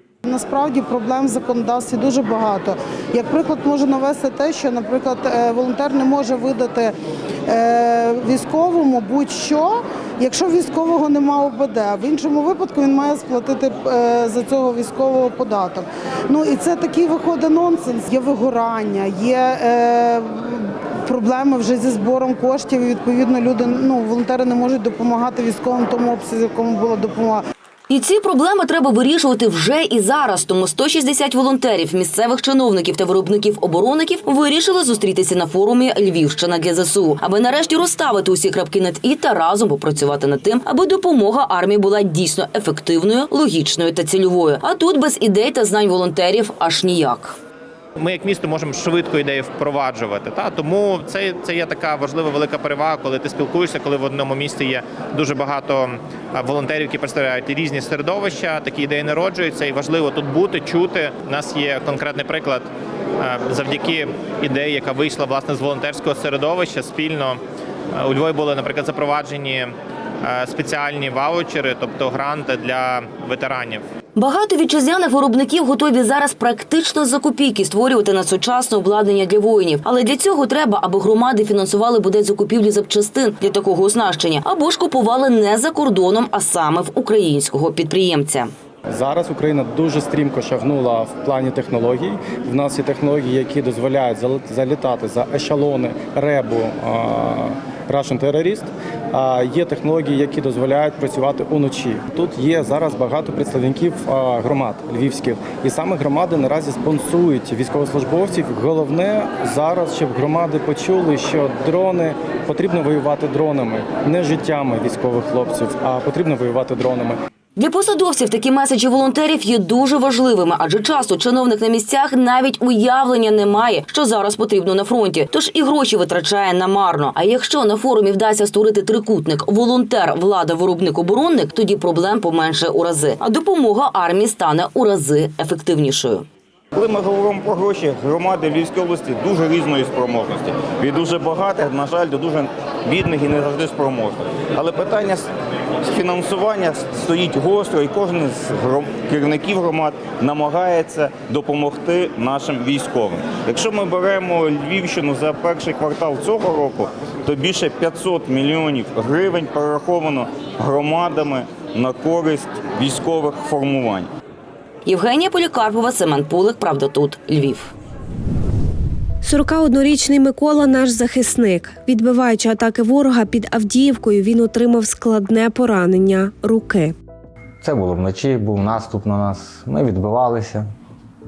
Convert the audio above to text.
Насправді проблем в законодавстві дуже багато. Як приклад можу навести те, що, наприклад, е, волонтер не може видати е, військовому будь-що, якщо військового нема ОБД. В іншому випадку він має сплатити е, за цього військового податок. Ну і це такий виходить нонсенс. Є вигорання, є. Проблеми вже зі збором коштів і відповідно люди ну волонтери не можуть допомагати військовим тому обсязі, якому була допомога. І ці проблеми треба вирішувати вже і зараз. Тому 160 волонтерів, місцевих чиновників та виробників-оборонників вирішили зустрітися на форумі Львівщина для ЗСУ, аби нарешті розставити усі крапки над і та разом попрацювати над тим, аби допомога армії була дійсно ефективною, логічною та цільовою. А тут без ідей та знань волонтерів аж ніяк. Ми як місто можемо швидко ідеї впроваджувати. Та тому це, це є така важлива велика перевага, коли ти спілкуєшся, коли в одному місті є дуже багато волонтерів, які представляють різні середовища. Такі ідеї народжуються, і важливо тут бути, чути. У нас є конкретний приклад завдяки ідеї, яка вийшла власне з волонтерського середовища. Спільно у Львові були, наприклад, запроваджені спеціальні ваучери, тобто гранти для ветеранів. Багато вітчизняних виробників готові зараз практично за копійки створювати на сучасне обладнання для воїнів. Але для цього треба, аби громади фінансували бодай закупівлі запчастин для такого оснащення, або ж купували не за кордоном, а саме в українського підприємця. Зараз Україна дуже стрімко шагнула в плані технологій. В нас є технології, які дозволяють залітати за ешелони ребу Russian Terrorist. Є технології, які дозволяють працювати уночі. Тут є зараз багато представників громад львівських, і саме громади наразі спонсують військовослужбовців. Головне зараз, щоб громади почули, що дрони потрібно воювати дронами, не життями військових хлопців, а потрібно воювати дронами. Для посадовців такі меседжі волонтерів є дуже важливими, адже часто чиновник на місцях навіть уявлення не має, що зараз потрібно на фронті. Тож і гроші витрачає намарно. А якщо на форумі вдасться створити трикутник волонтер, влада, виробник, оборонник, тоді проблем поменше у рази, а допомога армії стане у рази ефективнішою. Коли ми говоримо про гроші, громади Львівської області дуже різної спроможності. Від дуже багатих, на жаль, до дуже бідних і не завжди спроможних. Але питання фінансування стоїть гостро, і кожен з керівників громад намагається допомогти нашим військовим. Якщо ми беремо Львівщину за перший квартал цього року, то більше 500 мільйонів гривень перераховано громадами на користь військових формувань. Євгенія Полікарпова, Семен Пулик, правда тут Львів. 41-річний Микола наш захисник. Відбиваючи атаки ворога під Авдіївкою, він отримав складне поранення руки. Це було вночі, був наступ на нас. Ми відбивалися.